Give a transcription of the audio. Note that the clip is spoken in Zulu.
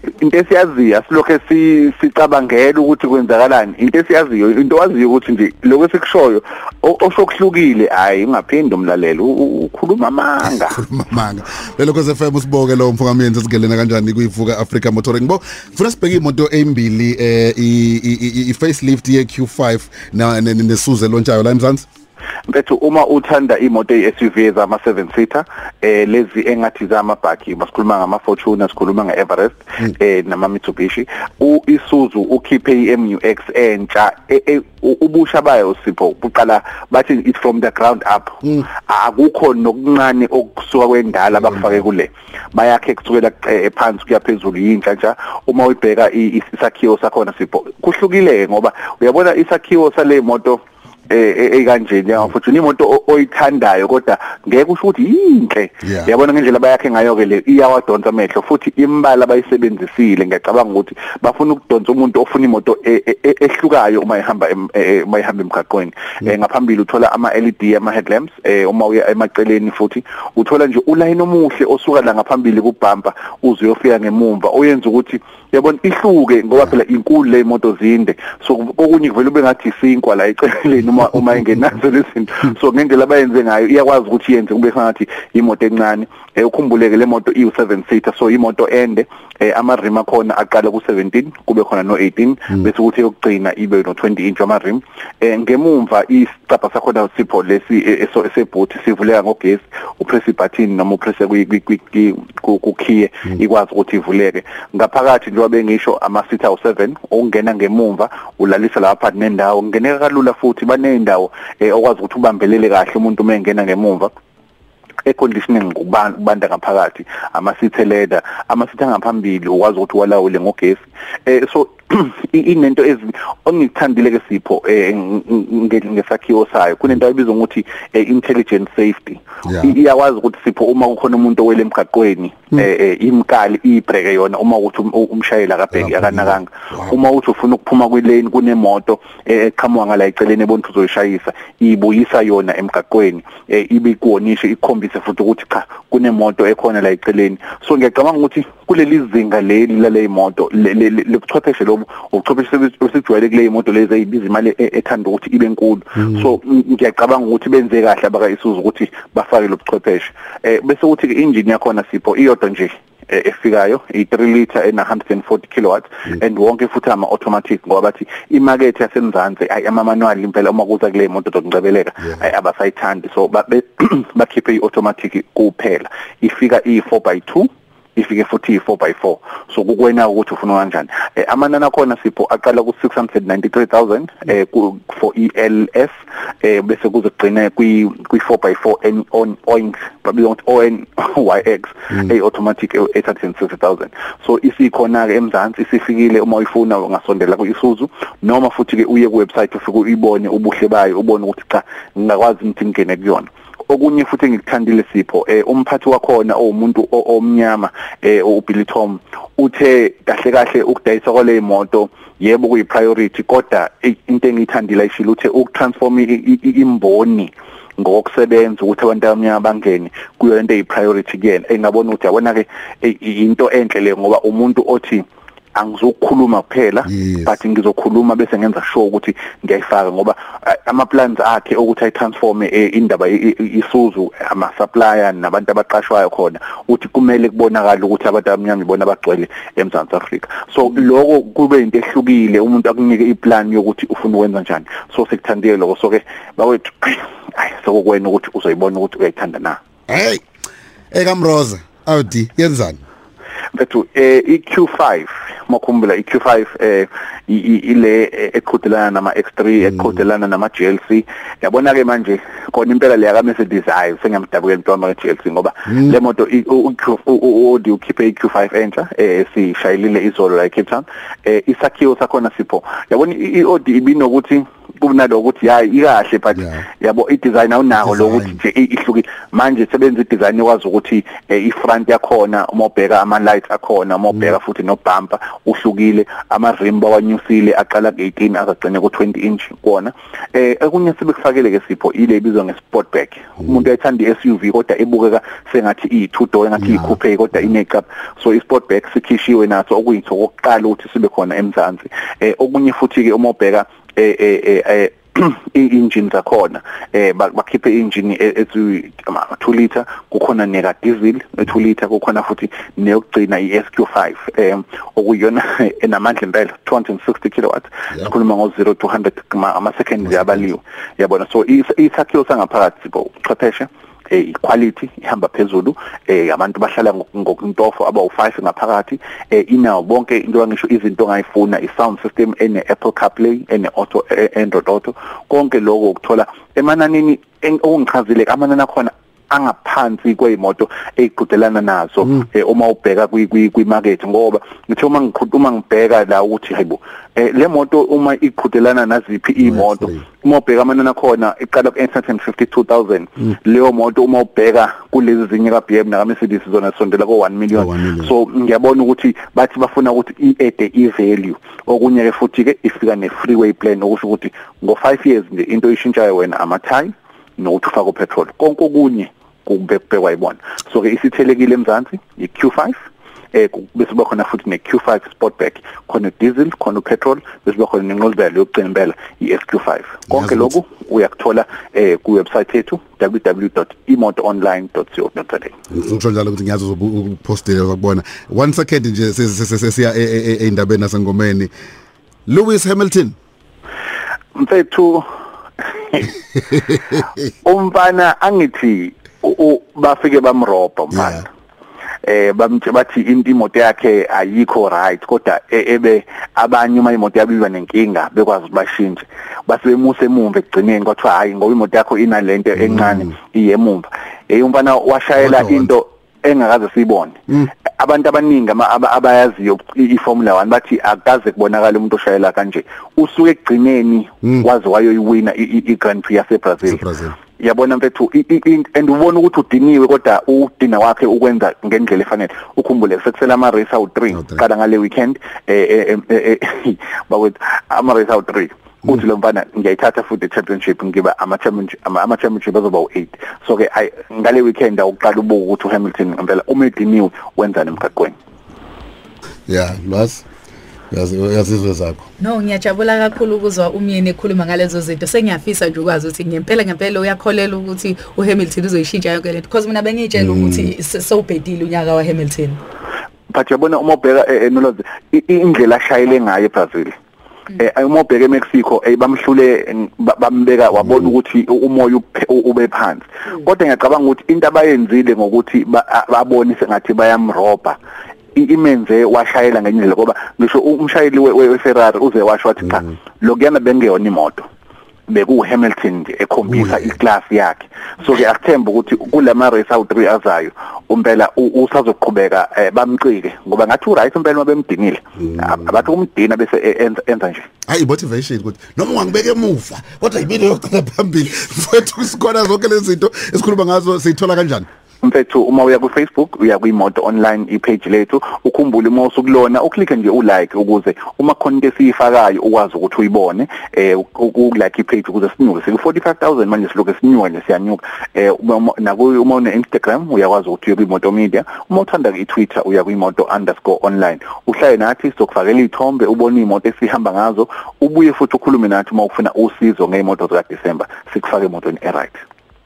into esiyaziyo silokho si sicabangela ukuthi kwenzakalani. Into esiyaziyo into waziyo ukuthi nje lokho esikushoyo o- oshokuhlukile hayi ungaphindi umlalelo u- u- ukhuluma amanga khuluma manga. Lelo khoze FM usiboke lo mfukamyenzi sigelena kanjani kuyivuka Africa Motoring. Bo funa sibheke imoto embili eh i- i i- i facelift ye Q5 na ne- ne- nesuze lontshayo la eMzansi? Mfethu uma uthanda imoto eyi-SUV ezama 7 seater eh lezi engathi zamabhaki basikhuluma ngama Fortuner sikhuluma ngeEverest eh nama Mitsubishi uIsuzu ukhiphe iMUX entsha e- e- u- ubusha bayo sipho buqala bathi it's from the ground up. Akukho nokuncane okusuka kwendala bakufake kule. Bayakhe kusukela eh, phansi kuya phezulu yintsha nje uma uyibheka i- isakhiwo sakhona sipho kuhlukile ngoba uyabona isakhiwo sale moto eh ekanjeni yafuthi imoto o- oyithandayo kodwa ngeke usho ukuthi yinhle. Yabona ngendlela bayakhe ngayo ke le iyawadonsa amehlo futhi imbala bayisebenzisile. Ngiyacabanga ukuthi bafuna ukudonsa umuntu ofuna imoto e- e- e- ehlukayo uma ihamba uma ihamba emgaqweni. Eh, ngaphambili uthola ama LED ama headlamps eh uma uya emaceleni futhi uthola nje ulayini omuhle osuka la ngaphambili kubhampa uze uyofika ngemumva oyenza ukuthi yabona ihluke ngoba phela inkulu le moto zinde. So okunye kuvela ube ngathi isinkwa la eceleni uma uma engenazo lezinto so ngendlela abayenze ngayo iyakwazi ukuthi yenze kube ngathi imoto encane eh ukhumbuleke le moto i7 seater. So imoto ende eh ama rim akhona aqala ku17 kube khona no18 bese kuthi yokugcina ibe no20 inch ama rim eh ngemumva isicapha sakhona sipho lesi eh, eso esebhuthi sivuleka ngogesi upress button noma upress ku key ikwazi ukuthi ivuleke. Ngaphakathi njengoba bengisho ama seat awu7 ongena ngemumva ulalisa lapha nendawo. Ngeneka kalula futhi banendawo eh, okwazi ukuthi ubambelele kahle umuntu uma engena ngemumva air conditioning kubanda ngaphakathi ama seat leather ama seat angaphambili ukwazi ukuthi walawule ngogesi. Eh so i- inento ezi ongithandile ke sipho eh ng- ng- ngesakhiwo sayo. Kunento ayibizwa ukuthi eh, intelligent safety. Yeah. I- iyakwazi ukuthi sipho uma kukhona umuntu owele emgaqweni eh eh, imkali ibreke yona uma ukuthi um- umshayeli akabheki akanakanga. Wow. uma uthi ufuna ukuphuma kwilane kunemoto eh, eqhamuka ngala eceleni ebona ukuthi uzoyishayisa ibuyisa yona emgaqweni eh, ibe ikuonishe ikhombise futhi ukuthi cha kunemoto ekhona la eceleni. So ngiyacabanga ukuthi kuleli zinga leli lale moto lobuchwepheshe lobu ubuchwepheshe besijwayele kule moto lezi ezibiza imali e- ethanda ukuthi ibe enkulu so ng- ngiyacabanga ukuthi benze kahle abaka isuzu ukuthi bafake lobuchwepheshe eh bese ukuthi ke engine yakhona sipho iyodwa nje eh, efikayo i3 liter ena 140 kilowatts and wonke futhi ama automatic ngoba bathi imarket yasemzansi ay ama manual impela uma kuza kule moto zokungcebeleka ay abasayithandi. So ba- be- bakhiphe i-automatic kuphela. Ifika i4 by 2 ifike futhi i4 by 4 so kukwena ukuthi ufuna kanjani. Eh, amanani akhona sipho aqala ku 693000 eh ku- for ELS eh bese kuze kugcine kwi kwi 4 by 4 N on oink babiza ukuthi ON YX eh automatic eh, 860000 so isikhona ke emzansi isifikile uma uyifuna ungasondela ku Isuzu noma futhi ke uye ku website ufike uyibone ubuhle bayo ubone ukuthi cha ngingakwazi ukuthi ngene kuyona. Okunye futhi engikuthandile sipho eh umphathi wakhona owumuntu o- omnyama eh uBilly Tom uthe kahle kahle ukudayisa kwale moto yebo kuyi priority kodwa eh, into engiyithandile ayishilo uthe ukutransform i- i- i- imboni ngokusebenza ukuthi abantu abamnyama bangene kuyo into eyi priority kuyena. Engabona ukuthi yabona ke eh, into enhle le ngoba umuntu othi angizokukhuluma kuphela Yes. but ngizokhuluma bese ngenza sure ukuthi ngiyayifaka ngoba eh, ama plans akhe ukuthi ayitransforme eh, indaba i- i- isuzu ama supplier nabantu abaqashwayo khona uthi kumele kubonakala ukuthi abantu abamnyama ibona abagcwele eMzantsi Afrika. So lokho kube into ehlukile umuntu akunike iplan yokuthi ufuna ukwenza njani. So sikuthandile lokho so ke bawethu ay sokukwena ukuthi uzoyibona ukuthi uyayithanda na. Hey ekamroza awudi yenzani? Mfethu eh iQ5 makhumbula iQ5 eh ile eqhudelana nama X3 eqhudelana nama GLC yabona ke manje khona impela leya ka Mercedes hayi sengiyamdabukela mntwana ka GLC ngoba le moto uthi ukhiphe iQ5 entsha eh sishayilile izolo la eCape Town. Eh isakhiwo sakhona sipho. Yabona iAudi ibinokuthi kunalokuthi hayi ikahle but yabo i-design awunako lokuthi nje ihlukile. Manje sebenza i-design ikwazi ukuthi i-front yakhona uma ubheka ama lights akhona uma ubheka futhi no bumper uhlukile ama rim bawanyusile aqala ku18 azagcine ku20 inch kuona eh okunye sebekufakele ke sipho ile ibizwa ngesportback umuntu ayithanda i-SUV kodwa ebukeka sengathi iyi2 door engathi i-coupe kodwa ine-cup so i-sportback sikhishiwe naso okuyitho kokuqala ukuthi sibe khona emzansi. Eh okunye futhi ke uma ubheka eh eh eh i-engine zakhona. Eh bakhiphe i-engine ethi 2 liter kukhona neka diesel e2 liter kukhona futhi neyokugcina iSQ5 eh okuyona enamandla impela 260 kilowatts sikhuluma ngo 0 to 100 ama seconds yabaliwe yabona so isakhiwo sangaphakathi sibo uchwepheshe eh quality ihamba phezulu. Eh abantu bahlala ngokuntofo abawu5 ngaphakathi. Eh inawo bonke into angisho izinto ongayifuna i-sound system ene Apple CarPlay ene auto Android Auto. Konke lokho ukuthola emananini okungichazile amanani akhona angaphansi kweyimoto eziqhudelana nazo uma ubheka kwi market ngoba ngithi uma ngikhuluma ngibheka la ukuthi hayibo le moto uma iqhudelana naziphi imoto uma ubheka amanani akhona iqala ku 852000 leyo moto uma ubheka kulezi zinye ka BMW na Mercedes zona sondela ko 1 million. So ngiyabona ukuthi bathi bafuna ukuthi i-add i-value. Okunye ke futhi ke ifika ne freeway plan okusho ukuthi ngo 5 years nje into ishintshayo wena ama-tire nokuthi ufake upetrol. Konke okunye kubekwa yibona so ke isithelekile emzansi iQ5 eh bese kuba khona futhi neQ5 Sportback khona diesel khona petrol bese kuba khona nenqolibelo yokugcina impela iSQ5 konke lokhu uyakuthola eh ku website yethu www.imotoonline.co.za ngisho njalo ukuthi ngiyazi uzopostela ukubona one second nje sesiya eindabeni nasengomeni. Lewis Hamilton. Mfethu umfana angithi bafike bamrobha umfana eh bamthe bathi imoto yakhe ayikho right kodwa ebe abanye uma imoto yabiwa nenkinga bekwazi ukubashintshe basebemuse emumva ekugcineni kwathiwa hayi ngoba imoto yakho inalento encane iyemumva eh umfana washayela into engakaze siyibone. Abantu abaningi abayaziyo iFormula 1 bathi akaze kubonakala umuntu oshayela kanje. Usuke ekugcineni wazi wayoyiwina iGrand Prix yaseBrazil. Yabona mfethu and ubona ukuthi udiniwe kodwa udina wakhe ukwenza ngendlela efanele. Ukhumbule sekusela ama race awu3 qala ngale weekend eh bakwethu ama race awu3 uthi lo mfana ngiyayithatha futhi championship ngiba ama championship ama championship azoba u8 so ke ngale weekend awuqala ubuka ukuthi uHamilton ngempela uma ediniwe wenzani emgaqweni? Yeah lwazi. Yazizwe zakho no ngiyajabula kakhulu ukuzwa umyeni ekhuluma ngalezo zinto. Sengiyafisa nje ukwazi ukuthi ngempela ngempela uyakholela ukuthi uHamilton uzoyishintsha yonke lento because mina bengitshela ukuthi sewubhedile unyaka waHamilton but yabona uma ubheka enology indlela ashayele ngayo eBrazil eh uma ubheke eMexico eh bamhlule bambeka wabona ukuthi umoya ube phansi. Kodwa ngiyacabanga ukuthi into abayenzile ngokuthi babone sengathi bayamroba imenze washayela ngendlela ngoba ngisho umshayeli weFerrari uze washo wathi cha lokuyana bengeyona imoto. Beku Hamilton nje ekhombisa iclass yakhe. So ke asithemba ukuthi kulama race awu3 azayo umpela usazoqhubeka bamqike ngoba ngathi uright umpela mabemdinile abathi umdina bese enza nje. Hayi motivation ukuthi noma ungangibeka emuva kodwa yimini yokuqala phambili? Mfowethu sikhona zonke lezi zinto esikhuluma ngazo siyithola kanjani? Mfethu uma uya ku Facebook uya kwimoto online ipage lethu ukhumbule uma usukulona uklikhe nje ulike ukuze uma khona into esiyifakayo ukwazi ukuthi uyibone eh ukulike ipage ukuze sinyuke. Siku 45000 manje siloke sinyuka nje siyanyuka. Eh naku uma une Instagram uyakwazi ukuthi uye kwimoto media. Uma uthanda ke iTwitter uya kwimoto_online uhlaye nathi sokufakela ithombe ubone imoto esihamba ngazo. Ubuye futhi ukhulume nathi uma ufuna usizo ngeimoto zika December sikufake emotweni eright.